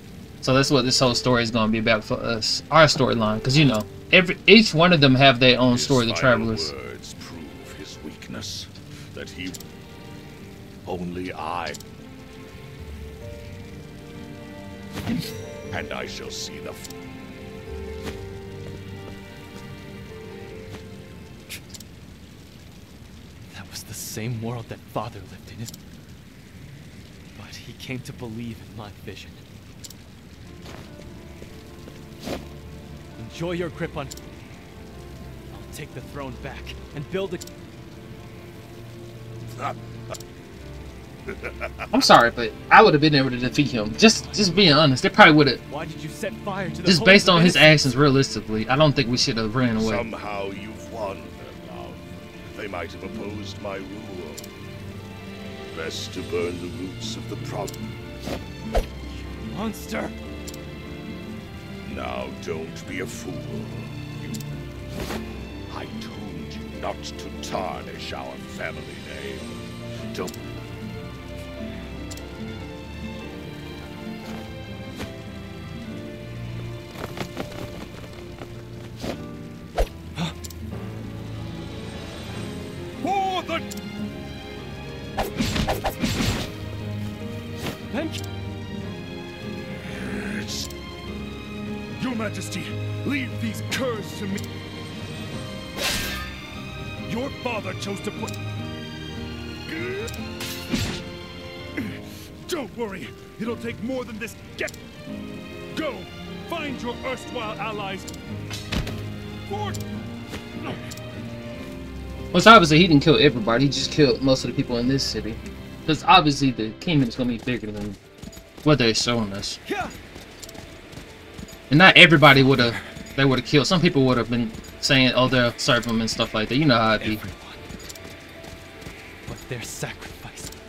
So that's what this whole story is going to be about for us, our storyline, because you know, every each one of them have their own story. The His travelers. final words prove his weakness. That he... Only I... And I shall see the... f- That was the same world that father lived in. isn't? But he came to believe in my vision. Enjoy your grip on. I'll take the throne back and build a. I'm sorry, but I would have been able to defeat him. Just, just being honest, they probably would have. Why did you set fire to the Just based on his actions, realistically, I don't think we should have ran away. Somehow you've won their love. They might have opposed my rule. Best to burn the roots of the problem. Monster! Now don't be a fool. I told you not to tarnish our family name. Don't... Your father chose to put... Don't worry, it'll take more than this. Get... Go! Find your erstwhile allies. For... Well, it's obviously he didn't kill everybody. He just killed most of the people in this city. Because obviously the kingdom is gonna be bigger than what they're showing us. And not everybody would have. They would have killed. Some people would have been saying, "Oh, they'll serve him" and stuff like that. You know how it be their sacrifice.